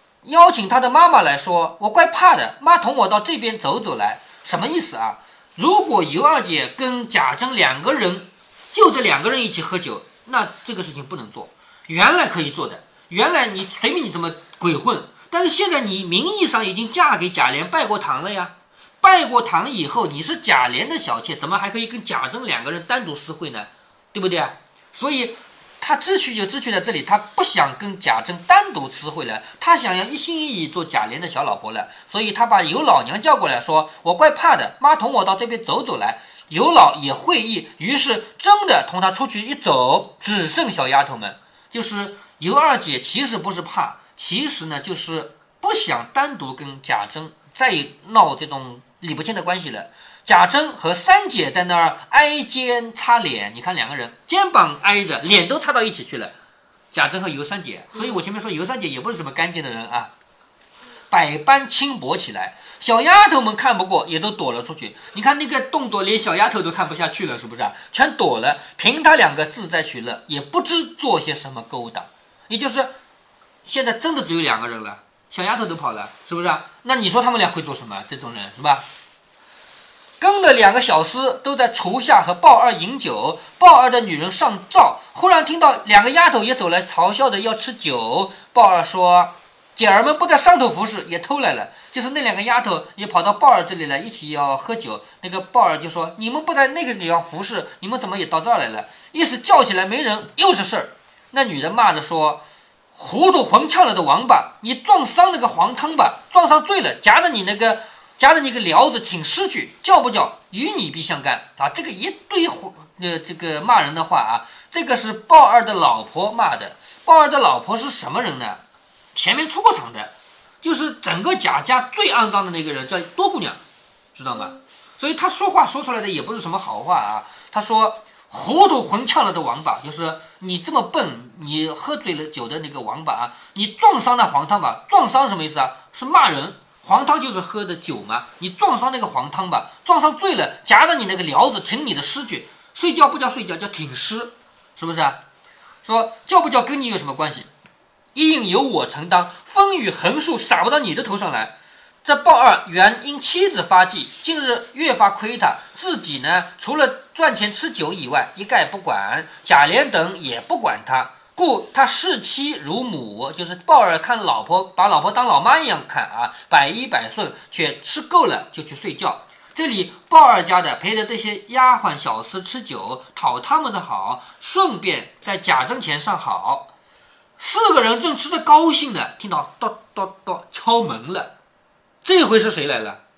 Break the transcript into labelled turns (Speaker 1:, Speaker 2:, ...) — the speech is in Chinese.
Speaker 1: 邀请她的妈妈来说：“我怪怕的，妈同我到这边走走来。”什么意思啊？如果尤二姐跟贾珍两个人，就这两个人一起喝酒，那这个事情不能做。原来可以做的，原来你随便你怎么鬼混，但是现在你名义上已经嫁给贾琏，拜过堂了呀。拜过堂以后，你是贾琏的小妾，怎么还可以跟贾珍两个人单独私会呢？对不对啊？所以。他知趣就知趣在这里，他不想跟贾珍单独私会了，他想要一心一意做贾琏的小老婆了，所以他把尤老娘叫过来说：“我怪怕的，妈同我到这边走走来。”尤老也会意，于是真的同他出去一走，只剩小丫头们。就是尤二姐其实不是怕，其实呢就是不想单独跟贾珍再闹这种理不清的关系了。贾珍和三姐在那儿挨肩擦脸，你看两个人肩膀挨着，脸都擦到一起去了。贾珍和尤三姐，所以我前面说尤三姐也不是什么干净的人啊，百般轻薄起来。小丫头们看不过，也都躲了出去。你看那个动作，连小丫头都看不下去了，是不是啊？全躲了，凭他两个自在取乐，也不知做些什么勾当。也就是现在真的只有两个人了，小丫头都跑了，是不是啊？那你说他们俩会做什么？这种人是吧？跟的两个小厮都在厨下和鲍二饮酒，鲍二的女人上灶，忽然听到两个丫头也走来，嘲笑的要吃酒。鲍二说：“姐儿们不在上头服侍，也偷来了。”就是那两个丫头也跑到鲍二这里来，一起要喝酒。那个鲍二就说：“你们不在那个地方服侍，你们怎么也到这儿来了？”一时叫起来没人，又是事儿。那女的骂着说：“糊涂混呛了的王八，你撞伤那个黄汤吧，撞上醉了，夹着你那个。”夹着你个聊子请尸去，叫不叫与你必相干啊！这个一堆呃这个骂人的话啊，这个是鲍二的老婆骂的。鲍二的老婆是什么人呢？前面出过场的，就是整个贾家最肮脏的那个人，叫多姑娘，知道吗？所以他说话说出来的也不是什么好话啊。他说糊涂混呛了的王八，就是你这么笨，你喝醉了酒的那个王八啊！你撞伤那黄汤吧？撞伤什么意思啊？是骂人。黄汤就是喝的酒嘛，你撞伤那个黄汤吧，撞上醉了，夹着你那个寮子挺你的尸去，睡觉不叫睡觉，叫挺尸，是不是啊？说叫不叫跟你有什么关系？一应由我承担，风雨横竖洒不到你的头上来。这鲍二原因妻子发迹，近日越发亏他，自己呢除了赚钱吃酒以外，一概不管，贾琏等也不管他。故他视妻如母，就是鲍二看老婆，把老婆当老妈一样看啊，百依百顺，却吃够了就去睡觉。这里鲍二家的陪着这些丫鬟小厮吃酒，讨他们的好，顺便在贾珍前上好。四个人正吃得高兴呢，听到咚咚咚敲门了，这回是谁来了？